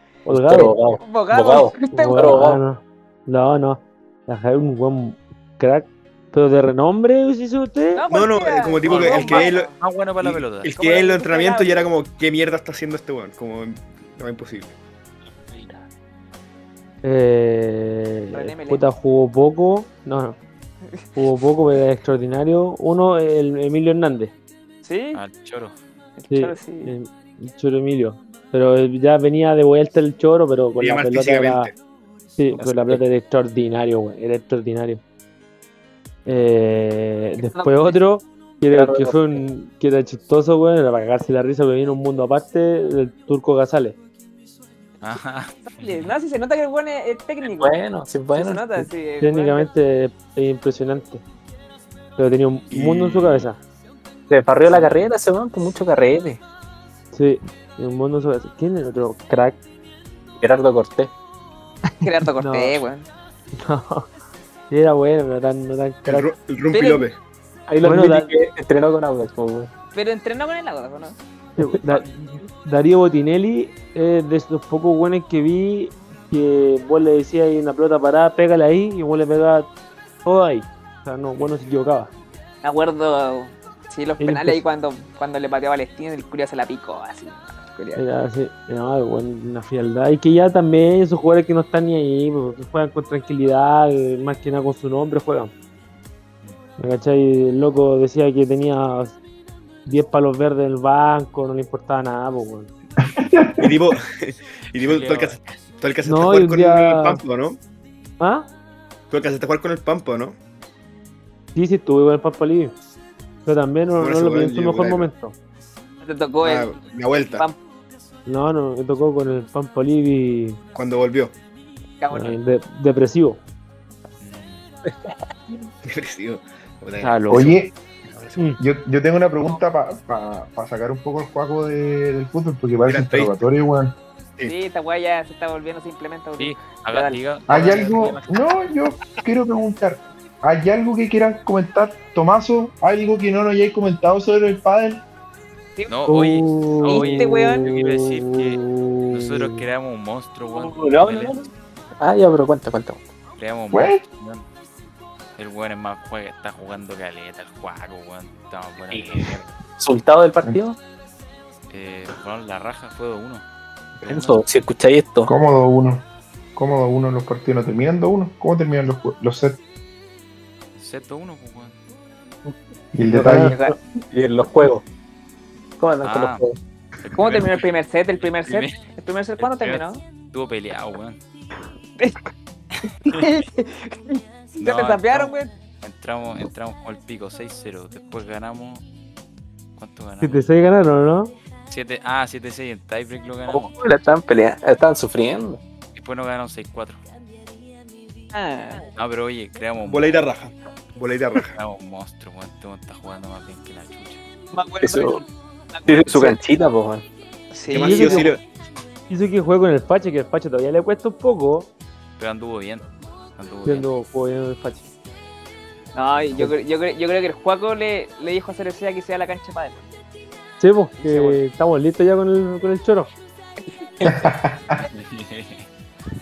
Holgado. Abogado. Bogado. Bogado. Este Bueno, Pero- ah, no. no, no. Ajá, un buen crack. Pero de renombre, si hizo usted. No, no, cualquiera. eh, como tipo No, que no, el que él- malo. Más bueno para la Y- pelota. El Como que la en los gente entrenamientos pelada. ya era como, ¿qué mierda está haciendo este weón? Como, no, imposible. René Eh, Melén. puta, jugó poco. No, no. Jugó poco, pero era extraordinario. Uno, el Emilio Hernández. Sí, Ah, Al Ah, choro. Sí, claro, sí. el, el Choro Emilio. Pero eh, ya venía de vuelta el choro, pero con Y la además pelota era, físicamente. sí, con la pelota era extraordinario, güey. Era extraordinario. Eh, después otro, que, era- que fue un, que era chistoso, güey, era para cagarse la risa, que viene un mundo aparte, del turco Casales. Ajá. No, sí se nota que el buen es, es técnico. Bueno, sí, Sí bueno. se nota, sí, el buen- Técnicamente es impresionante. Pero tenía un Y- mundo en su cabeza. Se parrió la carrera ese weón con mucho carrete. Sí, tenía un mundo en su cabeza. ¿Quién es el otro crack? Gerardo Cortés. Gerardo Cortés, weón. No. Era bueno, pero tan, no tan El, crack. Ru- el Rumpi Pero- López. Ahí lo Bueno, admití la- que entrenó con Audax, po, weón. Pero entrenó con el agua, ¿no? Da- Darío Botinelli es de estos pocos buenos que vi que vos le decías ahí una pelota parada, pégala ahí y vos le pegabas todo ahí. O sea, no, bueno, se equivocaba. Me acuerdo, sí, los Era penales impresionante. ahí cuando, cuando le pateó a Palestina, el curio se la picó así. culiao. Era, sí, no, bueno, una frialdad. Y que ya también esos jugadores que no están ni ahí, porque juegan con tranquilidad, eh, más que nada con su nombre juegan. ¿Me cachai? El loco decía que tenía 10 palos verdes en el banco, no le importaba nada, pues, weón. Y tipo, y tipo tú alcanzaste, tú alcanzaste No, a y jugar un con día- el Pampo, ¿no? ¿Ah? Tú alcanzaste a jugar con el Pampo, ¿no? Sí, sí, estuve con el Papalí. Pero también no, Por no eso, lo vi weón, en su yo mejor por ahí, momento. Te tocó Ah, el la vuelta, Pampo. No, no, me tocó con el Pampalí cuando volvió. cabrón. depresivo. Depresivo. Puta, Ah, Oye, Mm. yo, yo tengo una pregunta para sacar un poco el juego de- del fútbol, porque parece Mira, estoy- interrogatorio, weón. Sí, esta weá ya se está volviendo, se implementa. Sí, weón. Ya, haga, dale. diga. ¿Hay haga- algo? No, yo quiero preguntar. ¿Hay algo que quieran comentar, Tomaso? ¿Algo que no nos hayáis comentado sobre el pádel? No, oye, oye, Este weón. yo quiero decir que Uh. nosotros creamos un monstruo, weón. Uh, No, no, no. Ah, ya, pero cuenta, cuenta. Creamos un Weón. monstruo, weón. El weón es más juega, está jugando caleta, el juego, weón. Estamos buena Sí. mierda. ¿Resultado del partido? Eh, jugaron la raja, fue 1 Enzo, si escucháis esto, Cómodo uno. Cómodo uno los partidos. ¿No terminan 2 uno? ¿Cómo terminan los, jue- los sets? Excepto uno, pues, weón. Y el detalle. Ah. y en los juegos. ¿Cómo andan con Ah. los juegos? ¿Cómo primer- terminó el primer set? ¿El primer el set? primer- ¿El primer set cuándo el primer- terminó? Estuvo peleado, weón. ¿Ya te No, sapearon, no. weón? Entramos, entramos con el pico, 6-0. Después ganamos. ¿Cuánto Si te ganamos? sé ganaron, ¿no? 7 ah, 7-6 en tiebreak lo ganamos. Oh, la están peleando, la están sufriendo. Después nos ganaron 6-4. Ah, No, pero oye, creamos un, Bola ir a raja. Bola ir a raja. creamos un monstruo, weón. Este weón está jugando más bien que la chucha. más bueno. Eso- Tiene su canchita, pues, weón. Sí, ¿Qué más que yo creo- sirve? Dice que juega con el Pache, que el Pache todavía le cuesta un poco. Pero anduvo bien. Anduvo bien. Siendo juego con el Pache. No, yo, creo- yo, creo- yo creo que el Juaco le, le dijo a Cerecea que sea la cancha para él. Sí, pues, que Sí, bueno. estamos listos ya con el, con el choro.